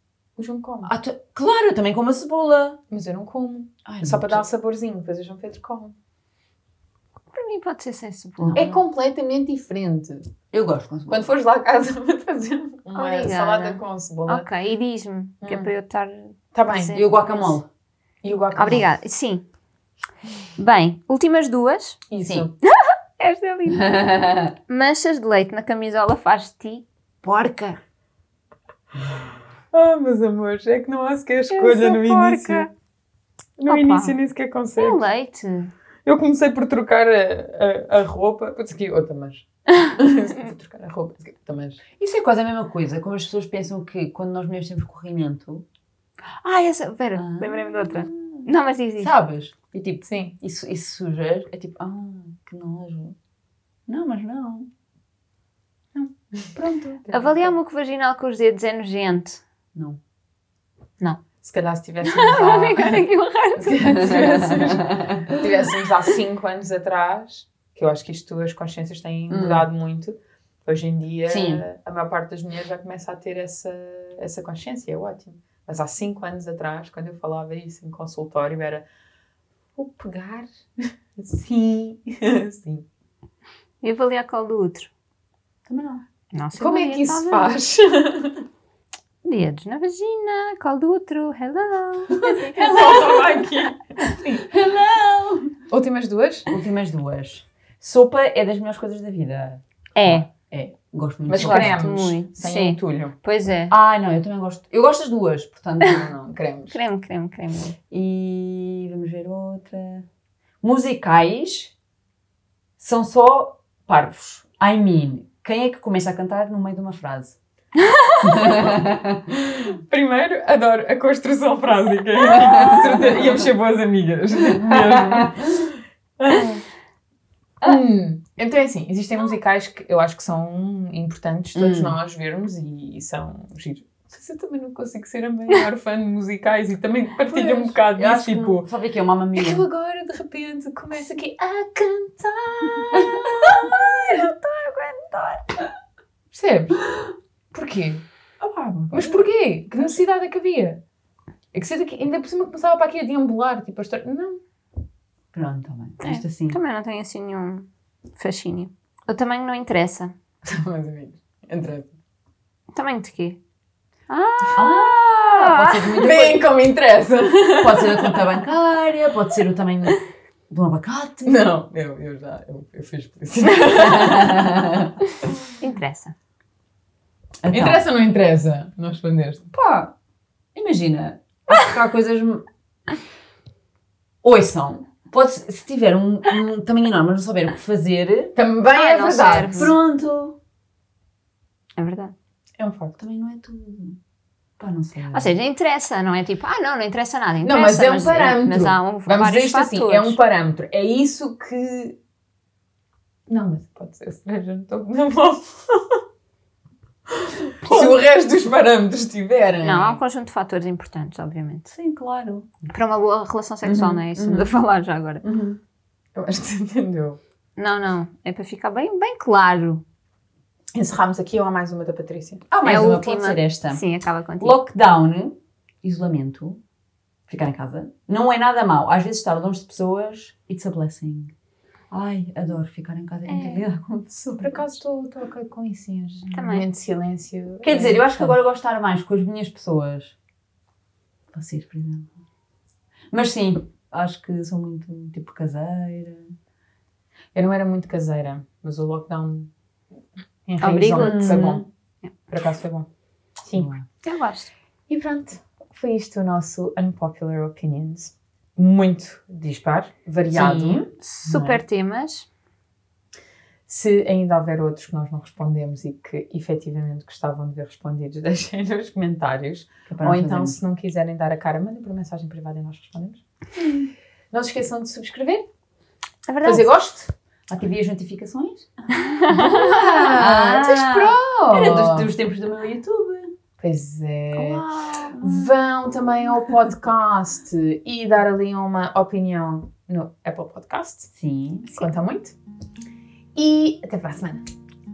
Os não comem. Ah, tu- Claro, eu também como a cebola. Mas eu não como. Ai, Só não, para tu- dar um saborzinho, depois o João Pedro come. Para mim pode ser sem cebola. É completamente diferente. Eu gosto com cebola. Quando fores lá a casa para fazer uma Obrigada. salada com cebola. Ok, e diz-me, que é Hum. para eu estar. Está Ah, bem. Sim. E o guacamole. E o guacamole. Obrigada. Sim. Bem, últimas duas. Isso. Sim. Esta é linda. Manchas de leite na camisola faz de ti porca. Ah, meus amores, é que não há sequer escolha sou no porca. início. No Opa. início nem sequer consegue. É leite. Eu comecei por trocar a, a, a roupa. Putz, aqui, outra mas. Vou trocar a roupa. putz, aqui, Outra mas. Isso é quase a mesma coisa, como as pessoas pensam que quando nós mulheres temos corrimento, Ah, essa. Pera, Ah. lembrei-me de outra. Não, mas diz isso. sabes? E tipo, Sim. isso, isso sujas, é tipo, ah, que nojo. Não, mas não. Não. Pronto. Avaliar o muco vaginal com os dedos é nojento. Não. Se calhar se tivéssemos há, Agora aqui um rato. se tivéssemos, tivéssemos há 5 anos atrás, que eu acho que isto, as consciências têm Hum. mudado muito. Hoje em dia, Sim. a maior parte das mulheres já começa a ter essa, essa consciência, é ótimo. Mas há 5 anos atrás, quando eu falava isso em consultório, era vou pegar assim, assim. E avaliar qual do outro. Também não. Não sei Como é avaliar, que isso se talvez. faz? Dedos na vagina, colo do outro, hello. Volta aqui. Últimas duas? Últimas duas. Sopa é das melhores coisas da vida. É, É, gosto muito Mas de gosto sopa. cremes. muito. Sem Sim. entulho. pois é. Ah, não, eu também gosto. Eu gosto das duas, portanto. Não, não, cremes. Creme, creme, creme. E vamos ver outra. Musicais são só parvos. I mean, quem é que começa a cantar no meio de uma frase? Primeiro, adoro a construção frásica. Íamos ser boas amigas. tipo, Mesmo. Ah. Hum, Então é assim, existem musicais que eu acho que são importantes todos Hum. nós vermos e, e são giros. Mas eu também não consigo ser a maior fã de musicais e também partilho um bocado Eu acho disso, que tipo... não- Só vi aqui, é uma mamia. Eu agora de repente começo aqui a cantar. Percebes? Porquê? Ah, Mas porquê? Que necessidade é que havia? É que sei daqui, ainda por cima começava para aqui a deambular, tipo a história. Não. Pronto, também. É. Isto assim. Também não tenho assim nenhum fascínio. O tamanho não interessa. Mais ou menos. Entra. Tamanho de quê? Ah, pode ser de muita coisa. como interessa. Pode ser da conta bancária, pode ser o tamanho de um abacate. Não, eu, eu já, eu, eu fiz polícia. Interessa. Então, Interessa ou não interessa? Não respondeste. pá, imagina. Acho que há coisas. Ouçam. Pode, se tiver um, um tamanho enorme, mas não souber o que fazer, Também Ah, é não verdade. serve. Pronto! É verdade. É um facto. Também não é tudo. Pá, não sei. Ah, Ou seja, interessa, não é tipo, ah não, não interessa nada. Interessa, Não, mas é um parâmetro. Mas há um, Vamos dizer vários isto assim, fatores. é um parâmetro. É isso que. Não, mas pode ser, se calhar já não estou na mão. se o resto dos parâmetros tiverem. Não, há um conjunto de fatores importantes, obviamente. Sim, claro. Para uma boa relação sexual, Uhum, não é? Isso uhum. estamos a falar já agora. Uhum. Eu acho que você entendeu. Não, não. É para ficar bem, bem claro. Encerramos aqui ou há mais uma da Patrícia? Ah, É mais a uma, última. pode ser esta. Tá. Sim, acaba contigo. Lockdown, isolamento, ficar em casa, não é nada mau. Às vezes estar longe de pessoas, it's a blessing. Ai, adoro ficar em casa e não ter É. que lidar com pessoas. Por acaso estou estou ok com isso, mas Também. momento de silêncio. Quer é dizer, eu acho importante. que agora eu gosto de estar mais com as minhas pessoas. Vocês, por exemplo. Mas sim, acho que sou muito tipo caseira. Eu não era muito caseira, mas o lockdown Obriga-te. enraizou Foi bom. Por acaso foi bom. Hum. Sim. Não é? Eu gosto. E pronto, foi isto o nosso Unpopular Opinions. Muito dispar, variado. Sim. Super temas. Se ainda houver outros que nós não respondemos e que efetivamente gostavam de ver respondidos, deixem nos comentários. Que é para Ou nós então, fazermos. se não quiserem dar a cara, mandem por mensagem privada e nós respondemos. Não se esqueçam de subscrever, É verdade. fazer gosto. Ativei as notificações. Ah, tu és pro! Era dos, dos tempos do meu YouTube. Pois é. Uau. Vão também ao podcast e dar ali uma opinião no Apple Podcast. Sim. Conta muito. E até para a semana.